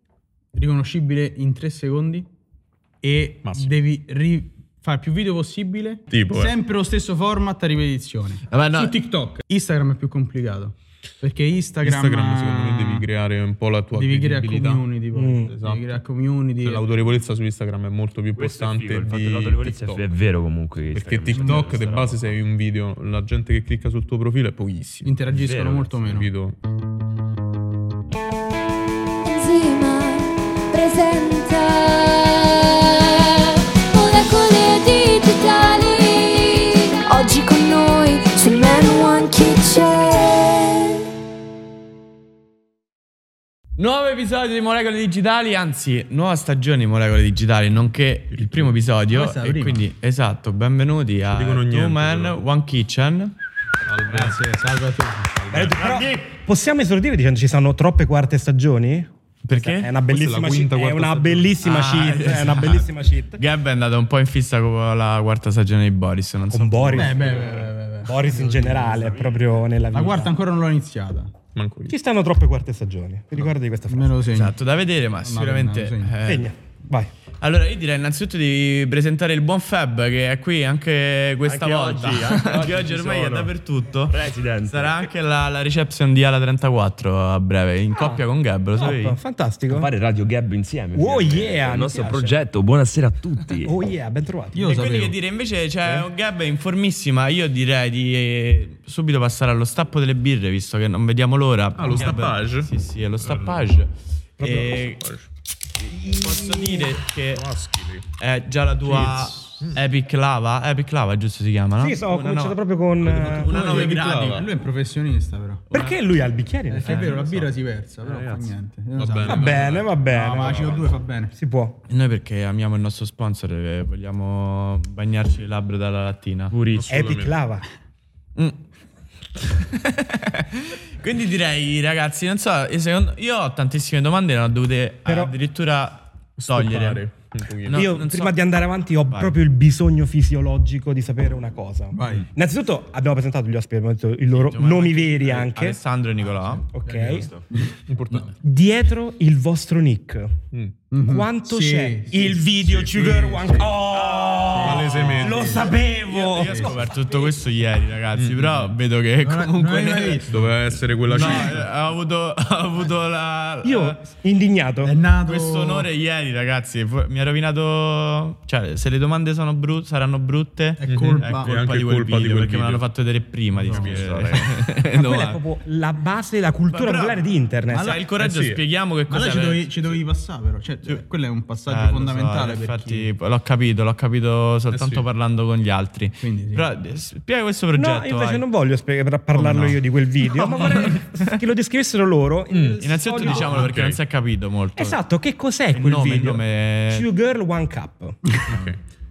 riconoscibile in 3 secondi e Massimo. devi ri- fare più video possibile. Tipo, eh. sempre lo stesso format a ripetizione. Vabbè, no. Su TikTok. Instagram è più complicato. Perché Instagram, Instagram secondo me devi creare un po' la tua devi creare credibilità. community. poi. Mm, Devi esatto. creare community. Cioè, l'autorevolezza su Instagram è molto più Questo è importante figo, il fatto di dell'autorevolezza è TikTok. figo, è vero comunque. che Perché Instagram TikTok c'è di questa base roba. sei un video, la gente che clicca sul tuo profilo è pochissima. interagiscono Vero, molto meno. Capito? Enzima presenta Oracoli digitali Oggi con noi su Man One Kitchen Nuovo episodio di Molecole Digitali, anzi, nuova stagione di Molecole Digitali, nonché il primo episodio. Questa è la e prima. quindi, esatto, benvenuti a dicono niente, Two Man, però. One Kitchen. Grazie, salve a tutti. Eh, Però possiamo esordire dicendo ci sono troppe quarte stagioni? Eh, Perché? Questa È una è la bellissima quinta, cheat, è quarta una stagione. bellissima Ah, cheat, è una esatto. bellissima cheat. Gab è andato un po' in fissa con la quarta stagione di Boris. Non so. Con Boris. Eh, Beh, beh, beh, beh, beh, beh. Boh, Boris in generale, è proprio nella vita. La quarta ancora non l'ho iniziata. Manco io. Ci stanno troppe quarte stagioni. Ti ricordi di questa frase? Me lo segno. Esatto, da vedere, ma sicuramente. no, no, eh, Segna. Vai. allora, io direi innanzitutto di presentare il buon Fab che è qui anche questa Anche volta. oggi, anche Anche oggi oggi ci ormai è sono. dappertutto. President. Sarà anche la, la reception di Ala 34 a breve, Ah. in coppia con Gab, lo sapevi? Top, Oh, fantastico. Fare Radio Gab insieme. Oh, ovviamente. yeah, Il mi nostro piace. progetto. Buonasera a tutti. Oh yeah, ben trovato. Io lo E quindi che sapevo. dire, invece c'è un Gab informissima, io direi di eh, subito passare allo stappo delle birre, visto che non vediamo l'ora. Ah, lo Gab- stappage? Sì, sì, è lo stappage. Proprio E stappage. posso dire che Maschili. è già la tua Epic Lava, Epic Lava giusto si chiama, no? Sì, so, ho Una cominciato no- proprio con eh, Una Lui 9 è gradi. bravo. Lui è professionista, però. Perché lui ha il bicchiere? in Eh, effetti? è vero, la birra si versa, però fa niente. Non Va sa. bene, Va bene, va bene. No, ma la CO2 fa bene. Si può. Noi perché amiamo il nostro sponsor e vogliamo bagnarci le labbra dalla lattina. Purici. Epic lava. Mm. Quindi direi, ragazzi, non so, io secondo- io ho tantissime domande, ne ho dovute Però- addirittura togliere. Un pochino. No, Io non so- prima di andare avanti ho Vai. proprio il bisogno fisiologico di sapere una cosa. Mm. Vai. Innanzitutto abbiamo presentato gli ospiti, abbiamo detto i loro nomi veri Eh, anche. Ah, Alessandro e Nicolò. Ok. Importante. Dietro il vostro nick. Mm. Quanto Sì, c'è? sì, il sì, video sì, Sugar sì, One. sì. Oh! Palesemente. Lo sapevo. Io ho scoperto tutto questo ieri, ragazzi, però vedo che Non è- comunque... non avevi visto? Eh, Doveva essere quella No, eh, cifra. ho avuto, ho avuto la... Io indignato. eh, È nato. Questo onore ieri, ragazzi, fu- mi ha rovinato. Cioè, se le domande sono bru- saranno brutte, È colpa- è colpa È anche di quel colpa video, di quel perché me video. l'hanno fatto vedere prima di visto, scrivere. Ma No, quella è eh. proprio la base della cultura Però- popolare di internet. Ma hai il coraggio, eh sì. spieghiamo che Ma cosa lei ci dovevi, ci dovevi passare, però. Cioè, quello è un Eh, passaggio fondamentale. per chi- infatti, l'ho capito, l'ho capito soltanto sì. parlando con gli altri. Quindi sì. Però eh, spiega questo No, progetto. invece vai. non voglio spieg- per parlarlo Come eh. Oh, no? Mm, io di quel video, ma vorrei che lo descrivessero loro. Il Innanzitutto, solito- diciamolo perché ok. non si è capito molto. Esatto, che cos'è Il quel nome, il video? nome è- Two Girl One Cup. Ok.